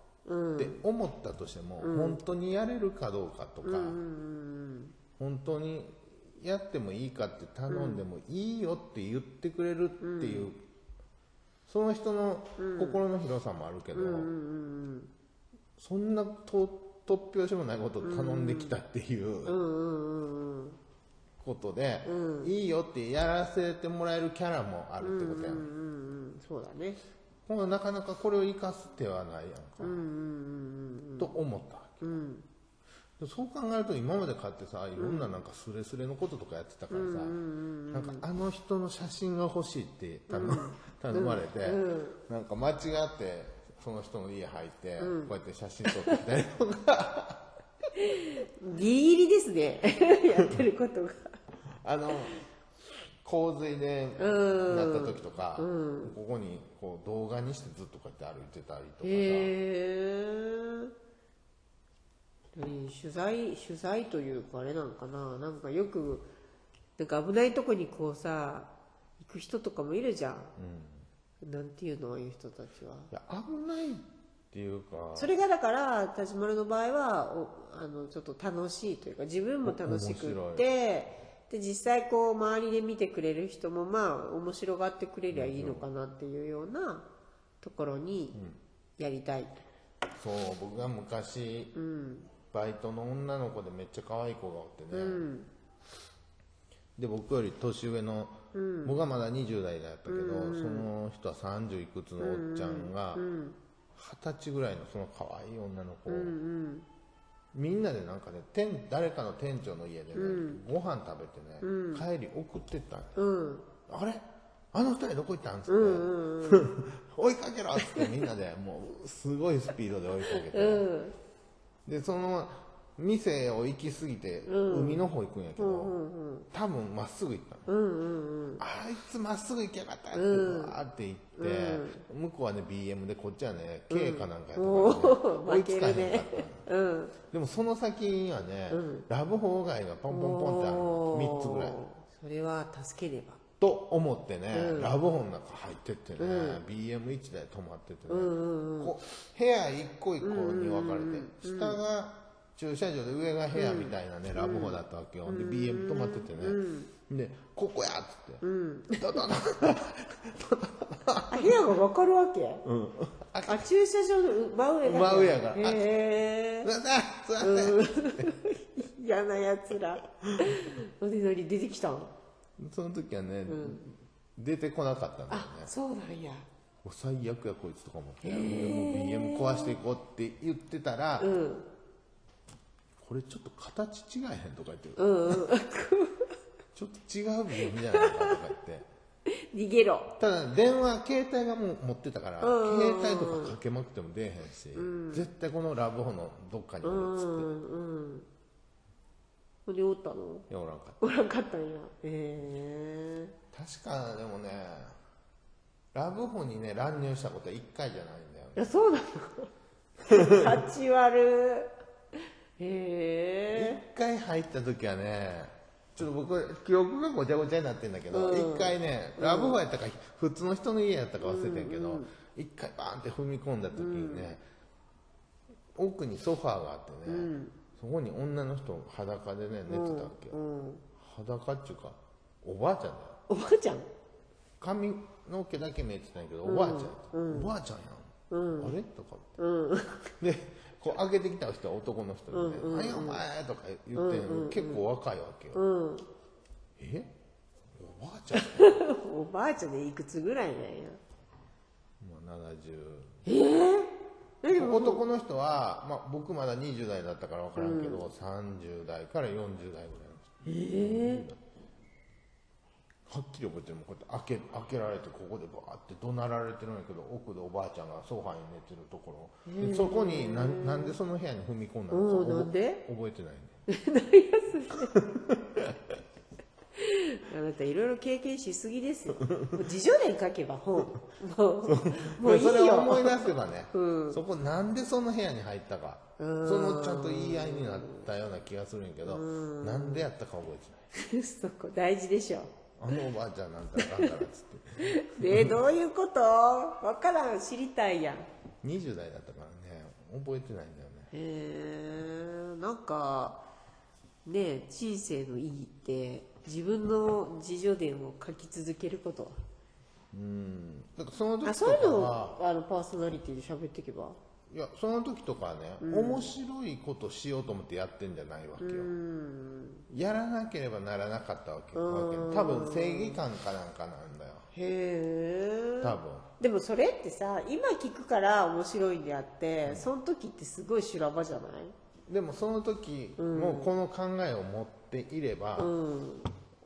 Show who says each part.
Speaker 1: うって思ったとしても、本当にやれるかどうかとか、本当にやってもいいかって頼んでもいいよって言ってくれるっていう、その人の心の広さもあるけど、そんなと突拍子もないことを頼んできたっていう。ことで、いいよってやらせてもらえるキャラもあるってことやん、
Speaker 2: うんそうだね
Speaker 1: ほななかなかこれを生かす手はないやんか、と思ったわけ、でそう考えると今まで買ってさいろんななんかスレスレのこととかやってたからさ、なんかあの人の写真が欲しいって頼,、頼まれて、なんか間違ってその人の家入って、こうやって写真撮ってきたりとか
Speaker 2: ギリギリですね やってることが
Speaker 1: あの洪水でなった時とか、ここにこう動画にしてずっとこうやって歩いてたりとかさ、
Speaker 2: へえ取材取材というかあれなんかななんかよくなんか危ないとこにこうさ行く人とかもいるじゃん、なんていうのああいう人たちはい
Speaker 1: や危ないっていうか
Speaker 2: それがだから田島るの場合はおあのちょっと楽しいというか自分も楽しく
Speaker 1: お面
Speaker 2: っ
Speaker 1: 白い
Speaker 2: てで実際こう周りで見てくれる人もまあ面白がってくれりゃいいのかなっていうようなところにやりたい、
Speaker 1: そう僕が昔、バイトの女の子でめっちゃ可愛い子がおってね、で僕より年上の、僕はまだ20代だったけど、その人は30いくつのおっちゃんが二十歳ぐらいのその可愛い女の子を、みんなでなんかね店誰かの店長の家でね、ご飯食べてね、帰り送ってったんよあれあの二人どこ行ったんっつって、追いかけろっつってみんなでもうすごいスピードで追いかけて、でその店を行き過ぎて海の方行くんやけど、多分まっすぐ行ったの、あいつまっすぐ行きやがったってわーって行って、向こうはね BM でこっちはね K かなんかやったから、ね
Speaker 2: おー
Speaker 1: 追いつかへん
Speaker 2: 負けるね
Speaker 1: かったの、でもその先にはね、ラブホー街がポンポンポンってあるの3つぐらい
Speaker 2: それは助ければ
Speaker 1: と思ってね、ラブホの中入ってってね、BM1 台止まっててね、こう部屋一個一個に分かれて、下が駐車場で上が部屋みたいなね、ラブホだったわけよ、で BM 止まっててね、で「ここや!」っつって、ドドド
Speaker 2: あ部屋が分かるわけ、あ駐車場の真上だ
Speaker 1: 真上やから
Speaker 2: へえ
Speaker 1: すいませんすいません
Speaker 2: 嫌なやつ らおでのり出てきたん
Speaker 1: その時はね、出てこなかったんだよね
Speaker 2: そうなんや
Speaker 1: もう最悪やこいつとか思って、もう BM 壊していこうって言ってたら、これちょっと形違えへんとか言って、 ちょっと違う BM じゃないかとか言って
Speaker 2: 逃げろ
Speaker 1: ただ電話携帯がもう持ってたから、携帯とかかけまくっても出えへんし、絶対このラブホのどっかにおるっつって、
Speaker 2: ほんでおったの
Speaker 1: いやおらんかった
Speaker 2: おらんかったんやへえ
Speaker 1: 確かでもねラブホにね乱入したことは1回じゃないんだよね
Speaker 2: いやそうな の立ち悪へえ
Speaker 1: 1回入った時はねちょっと僕記憶がごちゃごちゃになってんだけど、一回ねラブホやったか、普通の人の家やったか忘れてんけど、一回バーンって踏み込んだ時にね、奥にソファーがあってね、そこに女の人裸でね寝てたわけよ、裸っていうかおばあちゃんだよ
Speaker 2: おばあちゃん
Speaker 1: 髪の毛だけ見えてたんやけど、おばあちゃん、おばあちゃんやん、あれとか思って、でこう上げてきた人は男の人で、ね何やお前!」とか言って、結構若いわけよ、えおばあちゃん
Speaker 2: おばあちゃんでいくつぐらいなんや
Speaker 1: もう70
Speaker 2: えでも
Speaker 1: 男の人は、まあ、僕まだ20代だったから分からんけど、30代から40代ぐらいの人えはっきり覚えてるもんこうやって開け開けられてここでバーって怒鳴られてるんやけど奥でおばあちゃんがソファに寝てるところでそこにななんでその部屋に踏み込んだの
Speaker 2: うん
Speaker 1: か
Speaker 2: なんで
Speaker 1: 覚えてないね
Speaker 2: あなたいろいろ経験しすぎです よもう自叙伝書けば本もうもういい
Speaker 1: それを
Speaker 2: よ
Speaker 1: 思い出せばね、そこなんでその部屋に入ったか、そのちゃんと言い合いになったような気がするんやけど、なんでやったか覚 え
Speaker 2: そこ大事でしょ
Speaker 1: てないあのおばあちゃんなんてあかんからっ つって
Speaker 2: えどういうことわからん知りたいやん
Speaker 1: 20代だったからね覚えてないんだよね
Speaker 2: へえなんかね人生の意義って自分の自叙伝を書き続けること
Speaker 1: うんだからその
Speaker 2: あ
Speaker 1: 時と
Speaker 2: そう
Speaker 1: か
Speaker 2: いうの
Speaker 1: は
Speaker 2: をあのパーソナリティで喋っていけば
Speaker 1: いやその時とかはね、面白いことしようと思ってやってんじゃないわけよ、やらなければならなかったわけわけ多分正義感かなんかなんだよ
Speaker 2: へえ
Speaker 1: 多分
Speaker 2: でもそれってさ今聞くから面白いんであって、その時ってすごい修羅場じゃない
Speaker 1: でもその時もこの考えを持っていれば、も